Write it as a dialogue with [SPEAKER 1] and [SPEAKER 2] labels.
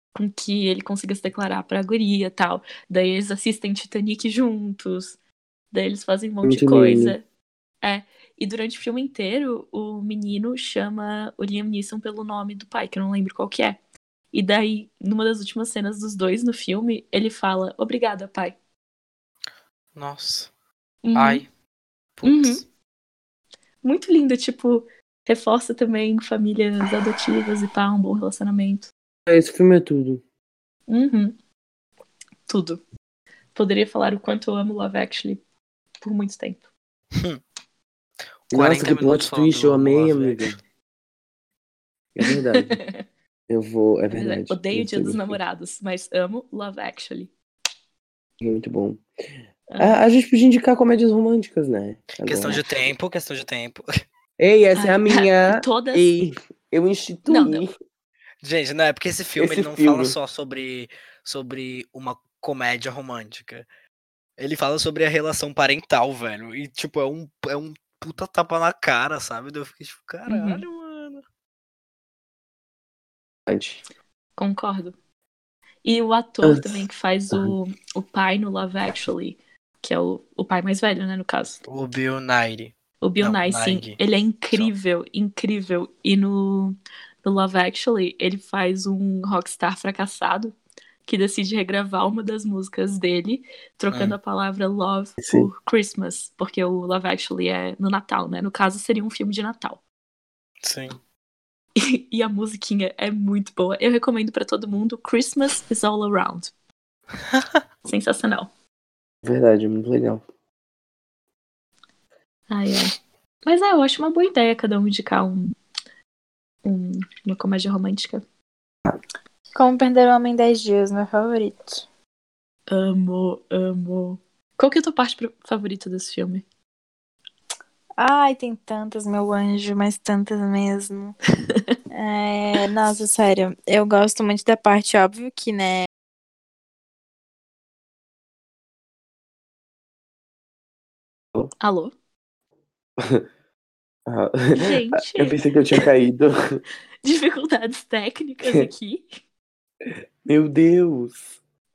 [SPEAKER 1] com que ele consiga se declarar pra guria e tal. Daí eles assistem Titanic juntos. Daí eles fazem um monte de
[SPEAKER 2] Muito lindo.
[SPEAKER 1] coisa. É. E durante o filme inteiro, o menino chama o Liam Neeson pelo nome do pai, que eu não lembro qual que é. E daí, numa das últimas cenas dos dois no filme, ele fala: Obrigada, pai.
[SPEAKER 3] Nossa.
[SPEAKER 1] Uhum.
[SPEAKER 3] Ai. Putz.
[SPEAKER 1] Muito lindo, tipo, reforça também famílias adotivas e pá, um bom relacionamento.
[SPEAKER 2] Esse filme é tudo.
[SPEAKER 1] Uhum. Tudo. Poderia falar o quanto eu amo Love Actually por muito tempo.
[SPEAKER 2] Nossa,
[SPEAKER 3] 40
[SPEAKER 2] que plot
[SPEAKER 3] minutos falando
[SPEAKER 2] twist, eu
[SPEAKER 3] do
[SPEAKER 2] amei,
[SPEAKER 3] Love
[SPEAKER 2] amiga. É verdade. Eu vou, é verdade.
[SPEAKER 1] Odeio o
[SPEAKER 2] Muito
[SPEAKER 1] Dia dos
[SPEAKER 2] bom.
[SPEAKER 1] Namorados, mas amo Love Actually.
[SPEAKER 2] Muito bom.
[SPEAKER 1] Ah.
[SPEAKER 2] A, a gente podia indicar comédias românticas, né?
[SPEAKER 3] Questão
[SPEAKER 2] Agora.
[SPEAKER 3] de tempo, questão de tempo.
[SPEAKER 2] Ei, essa é
[SPEAKER 1] Ai,
[SPEAKER 2] a minha.
[SPEAKER 1] Todas.
[SPEAKER 2] Ei, eu instituí.
[SPEAKER 1] Não, não.
[SPEAKER 3] Gente, não é porque esse filme
[SPEAKER 2] Esse
[SPEAKER 3] ele não fala
[SPEAKER 2] filme.
[SPEAKER 3] só sobre, sobre uma comédia romântica. Ele fala sobre a relação parental, velho. E, tipo, é um, é um puta tapa na cara, sabe? Daí Eu fiquei tipo, caralho, mano.
[SPEAKER 1] Concordo. E o ator
[SPEAKER 2] Ah.
[SPEAKER 1] também que faz o, o pai no Love Actually, que é o, o pai mais velho, né, no caso.
[SPEAKER 3] O Bill Nighy.
[SPEAKER 1] O Bill
[SPEAKER 3] Não,
[SPEAKER 1] Nye, sim.
[SPEAKER 3] Nighy.
[SPEAKER 1] Ele é incrível, incrível. E no, no Love Actually, ele faz um rockstar fracassado que decide regravar uma das músicas dele, trocando a palavra love
[SPEAKER 2] Sim.
[SPEAKER 1] por Christmas, porque o Love Actually é no Natal, né? No caso, seria um filme de Natal.
[SPEAKER 3] Sim.
[SPEAKER 1] E, e a musiquinha é muito boa. Eu recomendo pra todo mundo Christmas is All Around. Sensacional.
[SPEAKER 2] Verdade, muito legal.
[SPEAKER 1] Ai, ai. Mas é, eu acho uma boa ideia cada um indicar um, um- uma comédia romântica.
[SPEAKER 4] Como Perder o Homem em 10 Dias, meu favorito.
[SPEAKER 1] Amo, amo. Qual que é a tua parte pro- favorita desse filme?
[SPEAKER 4] Ai, tem tantas, meu anjo, mas tantas mesmo. É, nossa, sério, eu gosto muito da parte, óbvio, que, né?
[SPEAKER 1] Alô?
[SPEAKER 2] Ah, eu
[SPEAKER 1] Gente,
[SPEAKER 2] pensei que eu tinha caído.
[SPEAKER 1] dificuldades técnicas aqui.
[SPEAKER 2] Meu Deus.